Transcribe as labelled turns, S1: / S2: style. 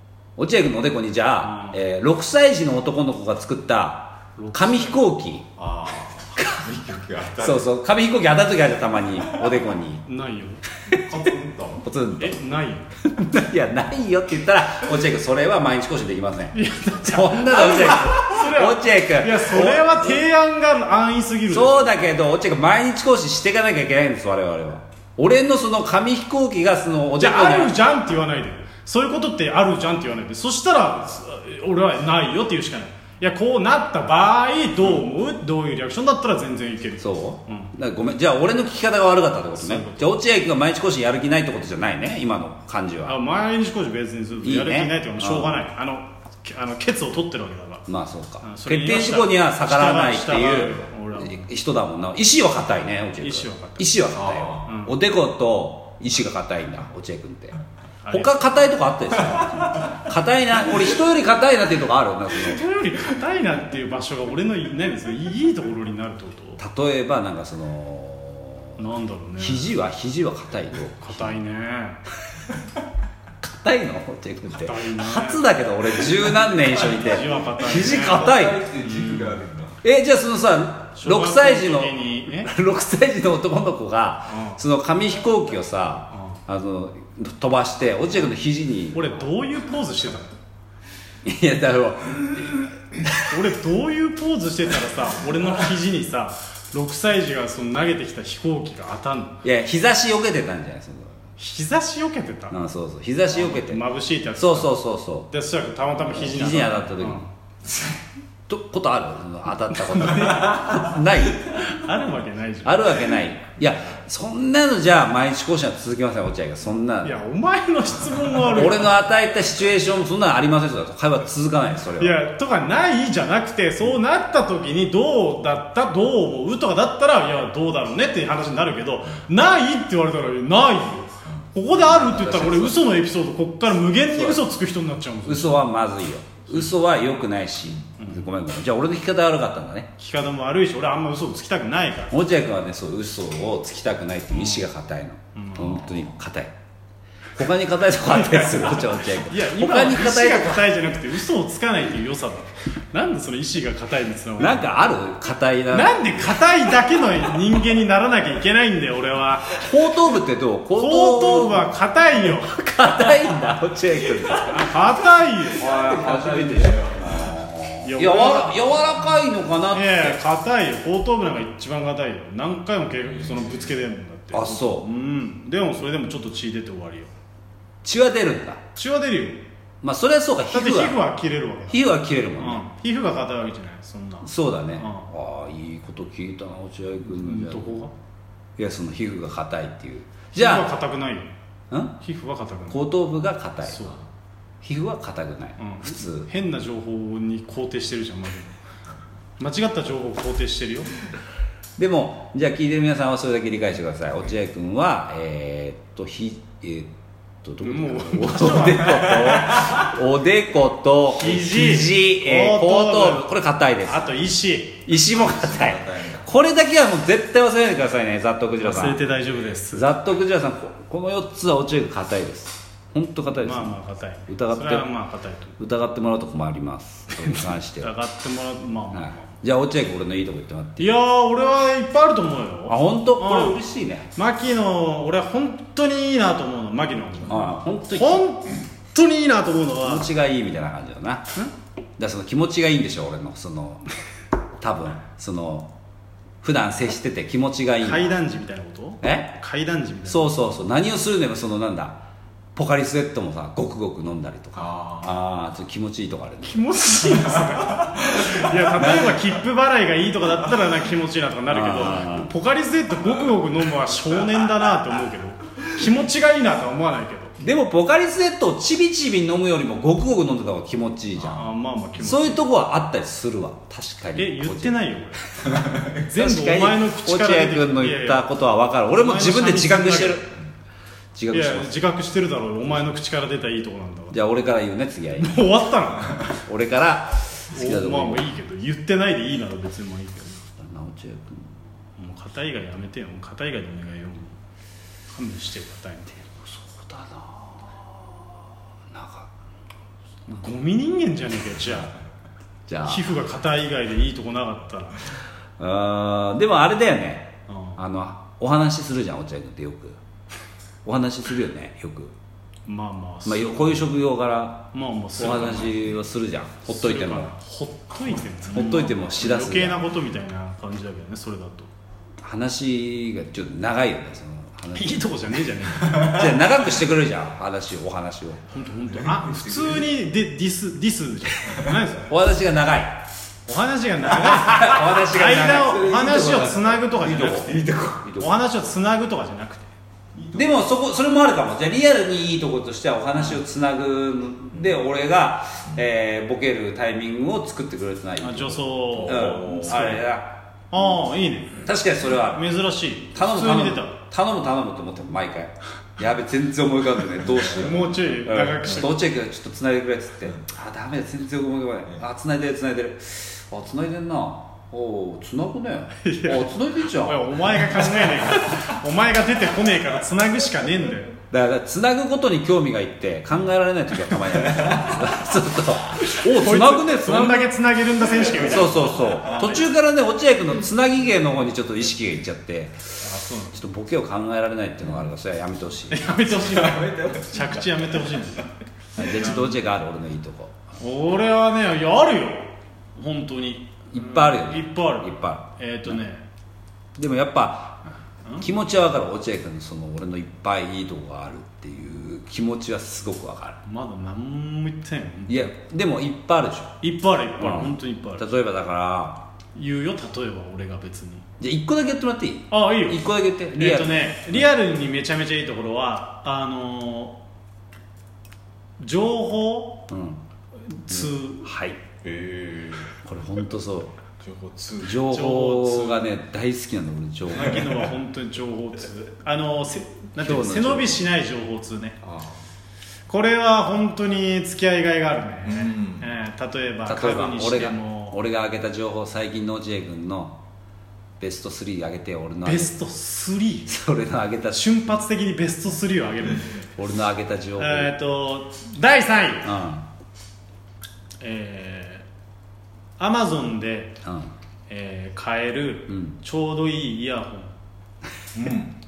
S1: 落合君のおでこにじゃあ、えー6歳児の男の子が作った紙飛行機
S2: あ あ
S1: そうそう紙飛行機当たる時あるじゃんたまにおでこに
S3: ないよ
S2: カツンと
S1: ポツンと
S3: えないよ
S1: いやないよって言ったら落合君それは毎日更新できませんそん なの落合君落合君
S3: いやそれは提案が安易すぎる
S1: そうだけど落合君毎日更新していかなきゃいけないんです我々は俺のその紙飛行機がそのお
S3: じ
S1: でこ
S3: ゃああ
S1: に
S3: るじゃんって言わないでそういうことってあるじゃんって言わないでそしたらす俺はないよって言うしかないいやこうなった場合どう思う、どういうリアクションだったら全然いける
S1: そう、
S3: うん
S1: だからごめんじゃあ俺の聞き方が悪かったってこと
S3: そういう
S1: ね
S3: こと
S1: じゃあ落合君が毎日更新やる気ないってことじゃないね今の感じは
S3: あ毎日工事別にする
S1: いいね
S3: やる気ないっていうかもうしょうがないあのけあのケツを取ってるわけだから
S1: まあそう
S3: う
S1: か
S3: んそれ
S1: 決定事項には逆らわないってい
S3: 従う俺はも
S1: う人だもんな意思は硬いね落合君
S3: 意志は硬い
S1: 意志は硬いよ
S3: あ、
S1: おでこと意志が硬いんだ落合君って
S3: ありがと
S1: 他硬いとこあったでしょ硬いな俺人より硬いなっていうとこあるなんか
S3: 人より硬いなっていう場所が俺のいないんですよいいところになるってこ
S1: その例えばなんかその
S3: となんだろうね
S1: 肘は肘は硬いよ
S3: 硬いね
S1: 硬いの落合君って
S3: 硬いね
S1: 初だけど俺十何年一緒にいて
S3: 肘は硬いね
S1: 肘硬い
S2: って軸があるんだ
S1: えじゃあそのさ6歳児の
S3: 小学校時に え
S1: 6歳児の男の子が、
S3: うん
S1: その紙飛行機をさ、あの飛ばして落合君の肘に
S3: 俺どういうポーズしてたの
S1: いやだろ
S3: 俺どういうポーズしてたらさ俺の肘にさ6歳児がその投げてきた飛行機が当たんの
S1: いや日差し避けてたんじゃないその
S3: 日差しよけてた
S1: あそうそう日差し避けて
S3: 眩しいってやつ
S1: そうそうそうそ
S3: でそしたらたまたま
S1: う
S3: 肘
S1: 肘
S3: に
S1: に当たった時に、
S3: うん
S1: とことある当たったことない
S3: あるわけないじゃ
S1: あるわけないいやそんなのじゃあ毎日講師は続きません落合がそんなん
S3: いやお前の質問が悪い
S1: 俺の与えたシチュエーションそんなのありませんと会話続かないですそれはい
S3: やとかないじゃなくてそうなった時にどうだったどう思うとかだったらいやどうだろうねっていう話になるけどないって言われたらいやないよここであるって言ったら俺嘘のエピソードこっから無限に嘘つく人になっちゃうんですよ
S1: 嘘はまずいよ嘘は良くないし、ごめんごめんじゃあ俺の聞き方悪かったんだね
S3: 聞き方も悪いし俺あんま嘘つきたくないから
S1: 落合君はねそう嘘をつきたくないっていう意志が硬いの、本当に硬い他に硬いとこあったりす る落合落合君
S3: いや今は
S1: 他
S3: 意
S1: に
S3: 志
S1: 硬い
S3: が
S1: と
S3: 硬いじゃなくて嘘をつかないっていう良さだなんでその意志が硬いにつなが
S1: こ
S3: る
S1: なんかある硬いな
S3: なんで硬いだけの人間にならなきゃいけないんだよ俺は
S1: 後頭部ってどう後
S3: 後頭部は硬いよ
S1: 硬いんだ落合君
S3: 硬いよ
S2: 初めてだよ
S3: い
S1: やわら柔らかいのかなっ
S3: い
S1: て
S3: やいや硬いよ後頭部なんか一番硬いよ何回もけそのぶつけてるもんだって
S1: あそううん
S3: でもそれでもちょっと血出て終わりよ
S1: 血は出るんだ
S3: 血は出るよ
S1: まあそれはそうか皮
S3: だって皮
S1: 膚
S3: 膚
S1: は
S3: は切れるわけだ
S1: 皮膚は切れるもんね、
S3: うん、皮膚が硬いわけじゃないそんな
S1: そうだね、
S3: ん
S1: ああいいこと聞いたな落合君のじゃ
S3: ど
S1: あ
S3: こが
S1: いやその皮膚が硬いっていうじゃ
S3: 皮膚は硬くないよ
S1: あん
S3: 皮膚は硬くない
S1: 後頭部が硬い
S3: そう
S1: 皮膚は硬くない、
S3: うん
S1: 普通
S3: 変な情報に肯定してるじゃんまず間違った情報を肯定してるよ
S1: でもじゃあ聞いてる皆さんはそれだけ理解してください落合君はえーっとひえーっとどこ
S3: もう
S1: おでことおでこと
S3: 肘
S1: えー
S3: 後頭部
S1: 後頭部これ硬いです
S3: あと石
S1: 石も硬いこれだけはもう絶対忘れないでくださいねざっとくじらさ
S3: 忘れ
S1: ん
S3: て大丈夫です
S1: ざっとくじらさんここの4つは落合君硬いです本当硬いです、
S3: まあまあ硬い
S1: 疑って
S3: それはまあ硬いと
S1: 疑ってもらうと困り ますそれに関しては、
S3: 疑ってもらうまあまあ、まあ
S1: はい、じゃあ落合君俺のいいとこ言ってもらって
S3: いやー俺はいっぱいあると思うよ
S1: あ本当これ
S3: うん
S1: 嬉しいね
S3: 牧野俺本当にいいなと思うの牧野
S1: あ本当に気
S3: 本当にいいなと思うの
S1: 持
S3: は
S1: ちがいいみたいな感じだなだからその気持ちがいいんでしょ俺のその多分その普段接してて気持ちがいい
S3: 階段時みたいなこと
S1: え
S3: 階段時みたいな
S1: そうそうそう何をするでもそのなんだポカリスエットもさごくごく飲んだりとか
S2: あ
S1: ああちょっと気持ちいいとかあるね
S3: 気持ちいいんですよいや例えば切符払いがいいとかだったらなんか気持ちいいなとかなるけどポカリスエットごくごく飲むは少年だなと思うけど気持ちがいいなとは思わないけど
S1: でもポカリスエットをちびちび飲むよりもごくごく飲んでた方が気持ちいいじゃん
S3: あーまあまあ気持ちいい
S1: そういうとこはあったりするわ確かに
S3: え言って
S1: い
S3: ないよ俺 全部お前の口から出て
S1: 落合君の
S3: いや
S1: 言
S3: い
S1: った
S3: や
S1: ことは分かる俺も自分で自覚してる自
S3: い
S1: 覚して
S3: や
S1: ます
S3: 自覚してるだろうお前の口から出たいいとこなんだわ
S1: じゃあ俺から言うね次はいい
S3: もう終わった
S1: 俺から好きだ
S3: の
S1: と
S3: おまあ
S1: 思
S3: もう
S1: う
S3: いいけど言ってないでいいなら別にもういいけ
S1: なおちゃん君
S3: どもう肩以外やめてよもう肩以外でお願いよもう勘弁してよ肩以
S1: そうだななんか
S3: 外ゴミ人間じゃねえかよじゃ
S1: じゃ
S3: あ
S1: あ
S3: 皮膚が肩以外でいいとこなかったら
S1: あーでもあれだよね
S3: うん
S1: あのお話しするじゃんお茶屋君ってよくお話しするよねよく、
S3: まあまあ、
S1: まあ、よこういう職業から
S3: まあまあ
S1: お話をするじゃんほっといても
S3: ほっといても
S1: ほっといてもしだす
S3: 余計なことみたいな感じだけどねそれだと
S1: 話がちょっと長いよねその話
S3: いいとこじゃねえじゃねえか
S1: じゃあ長くしてくれるじゃん話をお話を
S3: 本当本当あ普通にでディスディスじゃん何ですか
S1: お話が 長い
S3: お話が長
S1: お話
S3: い
S1: が長い
S3: 間をお話をつなぐとかじゃなくて
S1: いいとこいいと
S3: お
S1: こ
S3: 話をつなぐとかじゃなくて
S1: でもそこそれもあるかもじゃあリアルにいいところとしてはお話をつなぐので俺が、えーボケるタイミングを作ってくれてない
S3: あ
S1: う
S3: 女装
S1: んあれだ
S3: ああいいね
S1: 確かにそれはある
S3: 珍しい
S1: 頼
S3: 普
S1: む
S3: 通
S1: 頼
S3: に
S1: む
S3: 出た
S1: 頼む頼むと思っても毎回やべ全然思い浮かんでねどうしよう
S3: もうちょい長くし
S1: ちょってと落合君ちょっと繋いでくれっつって「あダメだ全然思い浮かばないあ繋いでる繋いでるあ繋いでんなおお繋ぐね あ繋いでんじゃん
S3: おいお前が考えねえからお前が出てこねえからつなぐしかねえんだよ
S1: だから繋ぐことに興味がいって考えられない時はたまにある ちょっとおお繋ぐね
S3: こいつ
S1: 繋
S3: どん
S1: ぐ
S3: だ
S1: ね
S3: けつなげるんだ選手権みたいな
S1: そうそうそう途中からね落合君の繋ぎ芸の方にちょっと意識がいっちゃって
S3: そうな
S1: ちょっとボケを考えられないっていうのがあるからそれはやめてほしい
S3: やめて ほしいな
S2: やめてよ
S3: 着地やめてほしいんだよ
S1: はいじゃあちょっと落合がある俺のいいとこ
S3: 俺はねいやあるよ本当に
S1: いっぱいあるよね
S3: いっぱいある
S1: いっぱいあ
S3: えっ、とね、
S1: るでもやっぱ気持ちは分かる落合君のその俺のいっぱいいいとこがあるっていういう気持ちはすごくわか
S3: まだ何も言ってないよ
S1: るいやでもいっぱいあるでしょ
S3: いっぱいあるいっぱいある、
S1: うん
S3: 本当にいっぱいある
S1: 例えばだから
S3: 言うよ例えば俺が別に
S1: じゃあ1個だけやってもらっていい
S3: ああいいよ
S1: 1個だけ言ってリ
S3: え
S1: ア
S3: っ
S1: ル、
S3: とねリアルにめちゃめちゃいいところはあのー情報
S1: うん、
S3: 通、
S1: はい
S2: え
S1: これ本 当そう
S2: ー、情報通
S1: 情報がね大好きなんだ俺情報
S3: 牧野は本当に情報通あのせなんていう
S1: 今日の情
S3: の背
S1: 報
S3: 伸びしない情報通ね
S2: ああ
S3: これは本当に付き合いがいがあるね、
S2: うん
S3: えー例えば
S1: 例えば
S3: 家具にし
S1: 俺
S3: て
S1: が
S3: も
S1: 俺が上げた情報最近の落合君のベスト3上げて俺の上
S3: ベ
S1: げ
S3: スト3
S1: それの上げた
S3: 瞬発的にベスト3を上げる
S1: 俺の上げた情報、
S3: えっと第3位
S1: う
S3: えー、アマゾンで、
S1: んうん
S3: えー買える、
S1: うん
S3: ちょうどいいイヤホン
S2: うん